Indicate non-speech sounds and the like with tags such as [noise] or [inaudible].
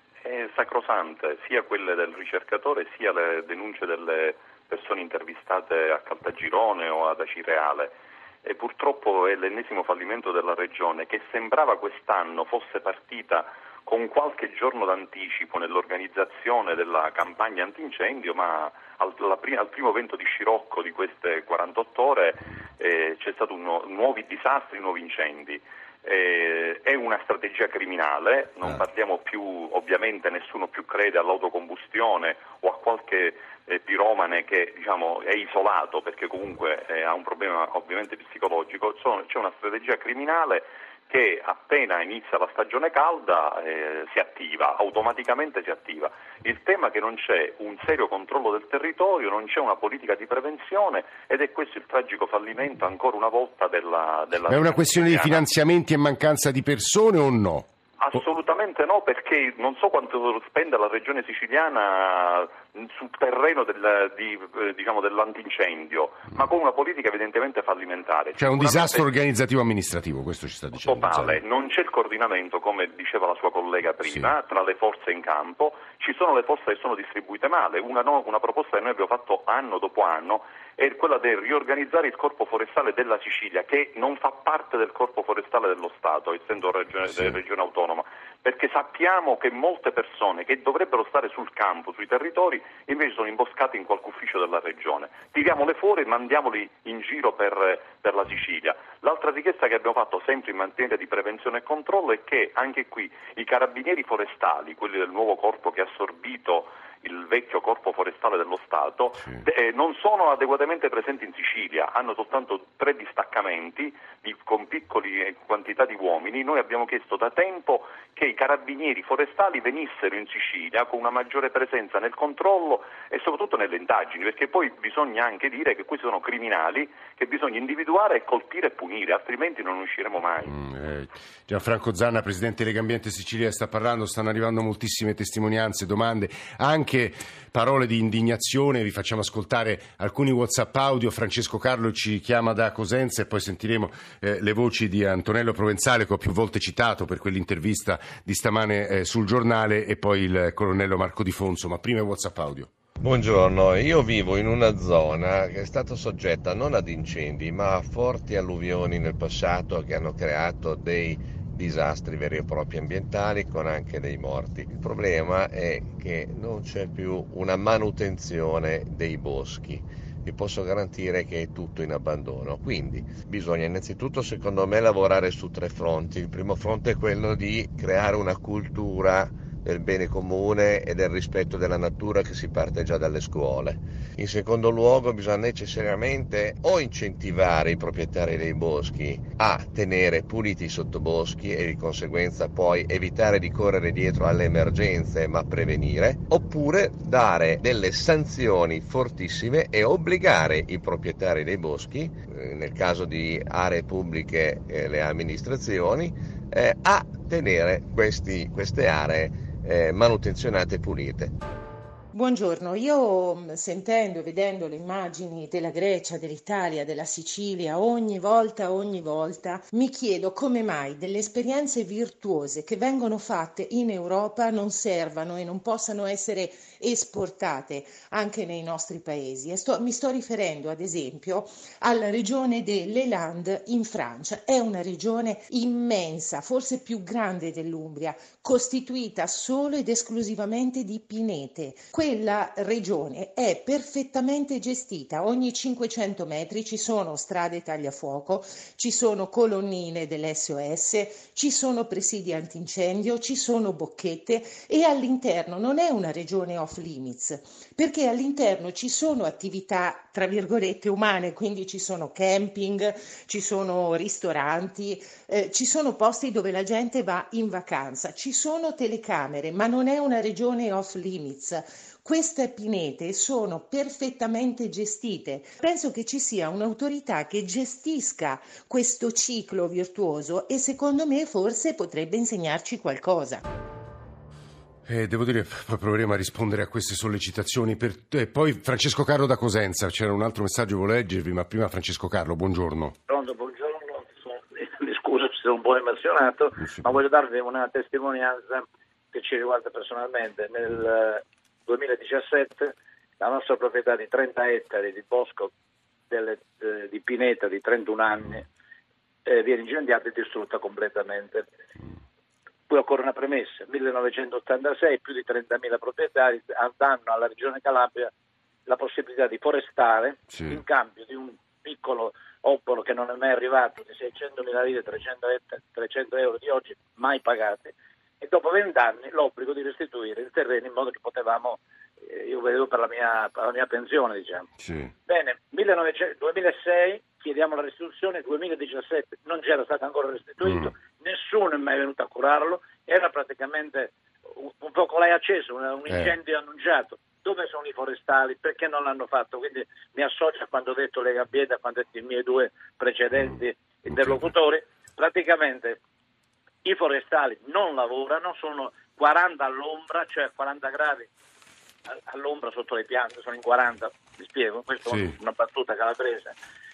È sacrosante, sia quelle del ricercatore sia le denunce delle persone intervistate a Caltagirone o ad Acireale. E purtroppo è l'ennesimo fallimento della Regione che sembrava quest'anno fosse partita con qualche giorno d'anticipo nell'organizzazione della campagna antincendio, ma al, prima, al primo vento di scirocco di queste 48 ore eh, c'è stato un, nuovi disastri, nuovi incendi. Eh, è una strategia criminale, non ah. parliamo più, ovviamente nessuno più crede all'autocombustione o a qualche eh, piromane che diciamo, è isolato perché comunque eh, ha un problema ovviamente psicologico, c'è una strategia criminale che appena inizia la stagione calda eh, si attiva, automaticamente si attiva. Il tema è che non c'è un serio controllo del territorio, non c'è una politica di prevenzione ed è questo il tragico fallimento ancora una volta della... della è una questione di finanziamenti e mancanza di persone o no? Assolutamente no, perché non so quanto spende la regione siciliana sul terreno del, di, eh, diciamo, dell'antincendio, ma con una politica evidentemente fallimentare. C'è un disastro organizzativo amministrativo, questo ci sta dicendo. Totale, non c'è il coordinamento, come diceva la sua collega prima, sì. tra le forze in campo, ci sono le forze che sono distribuite male. Una, no, una proposta che noi abbiamo fatto anno dopo anno è quella di riorganizzare il corpo forestale della Sicilia, che non fa parte del corpo forestale dello Stato, essendo regione, sì. regione autonoma, perché sappiamo che molte persone che dovrebbero stare sul campo, sui territori, invece sono imboscate in qualche ufficio della regione. Tiriamole fuori e mandiamoli in giro per, per la Sicilia. L'altra richiesta che abbiamo fatto sempre in materia di prevenzione e controllo è che anche qui i carabinieri forestali, quelli del nuovo corpo che ha assorbito il vecchio corpo forestale dello Stato, sì. eh, non sono adeguatamente presenti in Sicilia, hanno soltanto tre distaccamenti di, con piccole quantità di uomini. Noi abbiamo chiesto da tempo che i carabinieri forestali venissero in Sicilia con una maggiore presenza nel controllo e soprattutto nelle indagini, perché poi bisogna anche dire che questi sono criminali che bisogna individuare, colpire e punire, altrimenti non usciremo mai. Mm, eh, Gianfranco Zanna, Presidente Legambiente Sicilia, sta parlando, stanno arrivando moltissime testimonianze, domande, anche anche parole di indignazione, vi facciamo ascoltare alcuni WhatsApp audio, Francesco Carlo ci chiama da Cosenza e poi sentiremo eh, le voci di Antonello Provenzale che ho più volte citato per quell'intervista di stamane eh, sul giornale e poi il colonnello Marco Di Fonso, ma prima WhatsApp audio. Buongiorno, io vivo in una zona che è stata soggetta non ad incendi ma a forti alluvioni nel passato che hanno creato dei disastri veri e propri ambientali con anche dei morti. Il problema è che non c'è più una manutenzione dei boschi. Vi posso garantire che è tutto in abbandono. Quindi bisogna innanzitutto, secondo me, lavorare su tre fronti. Il primo fronte è quello di creare una cultura del bene comune e del rispetto della natura che si parte già dalle scuole. In secondo luogo bisogna necessariamente o incentivare i proprietari dei boschi a tenere puliti i sottoboschi e di conseguenza poi evitare di correre dietro alle emergenze ma prevenire, oppure dare delle sanzioni fortissime e obbligare i proprietari dei boschi, eh, nel caso di aree pubbliche e le amministrazioni, eh, a tenere questi, queste aree eh, manutenzionate e pulite. Buongiorno, io mm, sentendo e vedendo le immagini della Grecia, dell'Italia, della Sicilia, ogni volta, ogni volta mi chiedo come mai delle esperienze virtuose che vengono fatte in Europa non servano e non possano essere esportate anche nei nostri paesi. Sto, mi sto riferendo ad esempio alla regione delle Landes in Francia. È una regione immensa, forse più grande dell'Umbria, costituita solo ed esclusivamente di pinete quella regione è perfettamente gestita. Ogni 500 metri ci sono strade tagliafuoco, ci sono colonnine dell'SOS, ci sono presidi antincendio, ci sono bocchette e all'interno non è una regione off limits, perché all'interno ci sono attività tra virgolette umane, quindi ci sono camping, ci sono ristoranti, eh, ci sono posti dove la gente va in vacanza, ci sono telecamere, ma non è una regione off limits. Queste pinete sono perfettamente gestite. Penso che ci sia un'autorità che gestisca questo ciclo virtuoso e secondo me forse potrebbe insegnarci qualcosa. Eh, devo dire, poi proveremo a rispondere a queste sollecitazioni. Per... Eh, poi Francesco Carlo da Cosenza, c'era un altro messaggio che volevo leggervi, ma prima Francesco Carlo, buongiorno. Pronto, buongiorno, sono... [laughs] mi scuso se sono un po' emozionato, ma voglio darvi una testimonianza che ci riguarda personalmente. Nel 2017 la nostra proprietà di 30 ettari di bosco delle, eh, di Pineta di 31 anni eh, viene incendiata e distrutta completamente. Poi occorre una premessa, 1986 più di 30.000 proprietari danno alla Regione Calabria la possibilità di forestare sì. in cambio di un piccolo obolo che non è mai arrivato di 600.000 lire, 300, 300 euro di oggi, mai pagati, e dopo vent'anni l'obbligo di restituire il terreno in modo che potevamo, eh, io vedo per la mia, per la mia pensione diciamo. Sì. Bene, 1900, 2006 chiediamo la restituzione, 2017 non c'era stato ancora restituito, mm. nessuno è mai venuto a curarlo, era praticamente un, un focolai acceso, un, un eh. incendio eh. annunciato. Dove sono i forestali? Perché non l'hanno fatto? Quindi mi associo a quando ho detto Lega Bieda, quando ho detto i miei due precedenti mm. interlocutori. Praticamente i forestali non lavorano, sono 40 all'ombra, cioè 40 gradi all'ombra sotto le piante, sono in 40, vi spiego, questa sì. è una battuta calabrese,